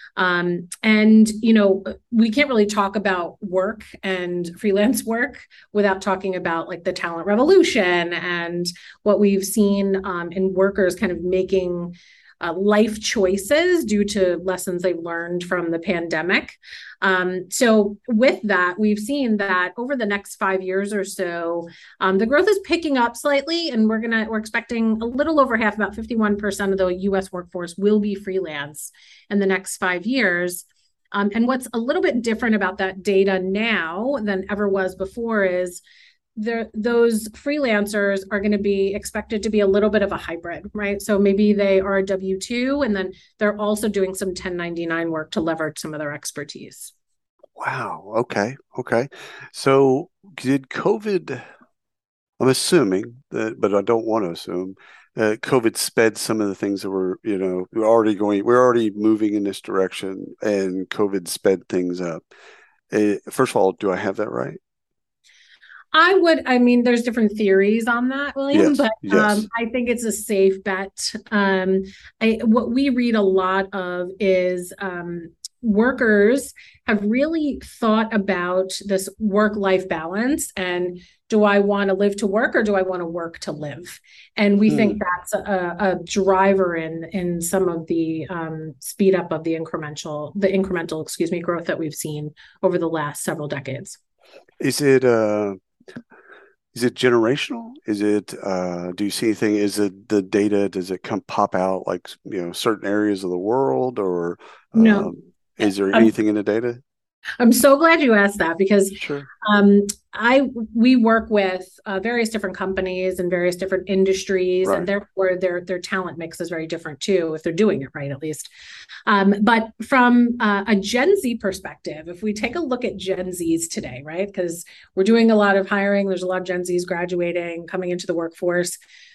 Um, and, you know, we can't really talk about work and freelance work without talking about like the talent revolution and what we've seen um, in workers kind of making uh, life choices due to lessons they've learned from the pandemic. Um, so, with that, we've seen that over the next five years or so, um, the growth is picking up slightly, and we're gonna we're expecting a little over half, about fifty one percent of the U.S. workforce will be freelance in the next five years. Um, and what's a little bit different about that data now than ever was before is those freelancers are going to be expected to be a little bit of a hybrid, right? So maybe they are a W 2 and then they're also doing some 1099 work to leverage some of their expertise. Wow. Okay. Okay. So did COVID, I'm assuming that, but I don't want to assume, uh, COVID sped some of the things that were, you know, we're already going, we're already moving in this direction and COVID sped things up. Uh, first of all, do I have that right? I would, I mean, there's different theories on that, William, yes, but yes. Um, I think it's a safe bet. Um, I, what we read a lot of is um, workers have really thought about this work life balance and do I want to live to work or do I want to work to live? And we hmm. think that's a, a, driver in in some of the um, speed up of the incremental the incremental excuse me growth that we've seen over the last several decades. Is it uh is it generational? Is it uh, do you see anything is it the data does it come pop out like you know certain areas of the world or no. um, is there anything in the data I'm so glad you asked that because sure. um, I we work with uh, various different companies and various different industries, right. and therefore their their talent mix is very different too, if they're doing it right, at least. Um, but from uh, a Gen Z perspective, if we take a look at Gen Zs today, right, because we're doing a lot of hiring, there's a lot of Gen Zs graduating, coming into the workforce.